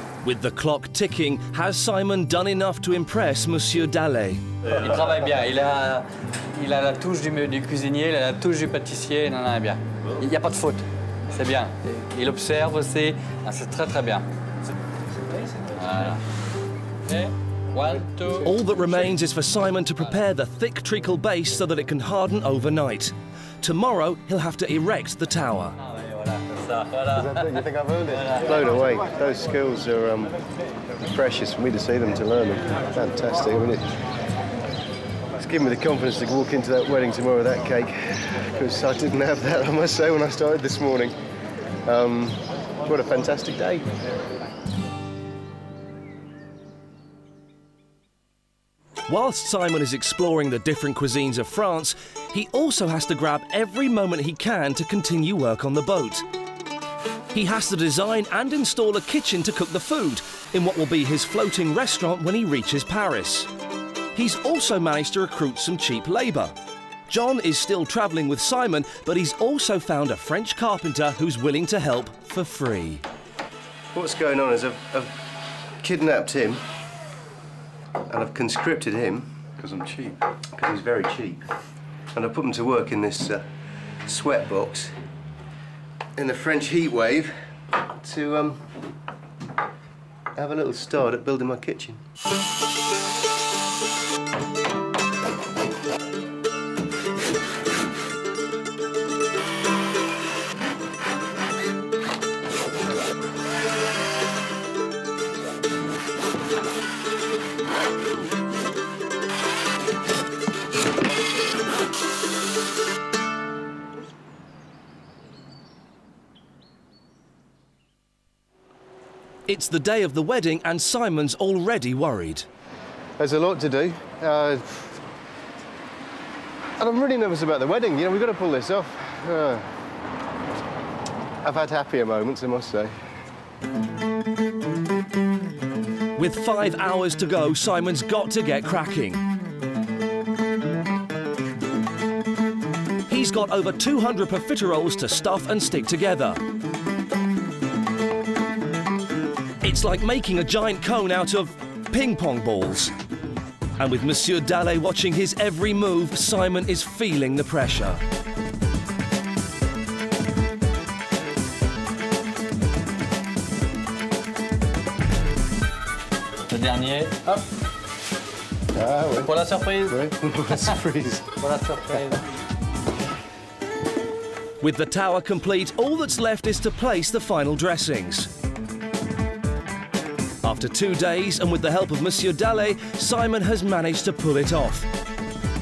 With the clock ticking, has Simon done enough to impress Monsieur Dallet? Il travaille bien, il a, il a la touche du, du cuisinier, il a la touche du pâtissier, non, non, bien. Il n'y a pas de faute, c'est bien. Il observe aussi, Ah, c'est très très bien. Voilà. Et one, two. All that remains is for Simon to prepare the thick treacle base so that it can harden overnight. Tomorrow, he'll have to erect the tower. Ouais, voilà, c'est ça, voilà. That's it. You think I've earned it? Blown away. Those skills are um, precious for me to see them, to learn them. Fantastic. I mean, it, it's given me the confidence to walk into that wedding tomorrow with that cake, because I didn't have that, I must say, when I started this morning. Um, what a fantastic day. Whilst Simon is exploring the different cuisines of France, he also has to grab every moment he can to continue work on the boat. He has to design and install a kitchen to cook the food in what will be his floating restaurant when he reaches Paris. He's also managed to recruit some cheap labour. John is still travelling with Simon, but he's also found a French carpenter who's willing to help for free. What's going on is I've, I've kidnapped him and I've conscripted him Because I'm cheap. because he's very cheap. And I put him to work in this uh, sweat box in the French heat wave to um, have a little start at building my kitchen. It's the day of the wedding, and Simon's already worried. There's a lot to do. Uh, and I'm really nervous about the wedding. You know, we've got to pull this off. Uh, I've had happier moments, I must say. With five hours to go, Simon's got to get cracking. He's got over 200 profiteroles to stuff and stick together. It's like making a giant cone out of ping pong balls. And with Monsieur Dallet watching his every move, Simon is feeling the pressure. Le dernier, hop, Ah oui. pour la surprise. Oui, surprise. Pour la surprise. With the tower complete, all that's left is to place the final dressings. After two days, and with the help of Monsieur Dallet, Simon has managed to pull it off.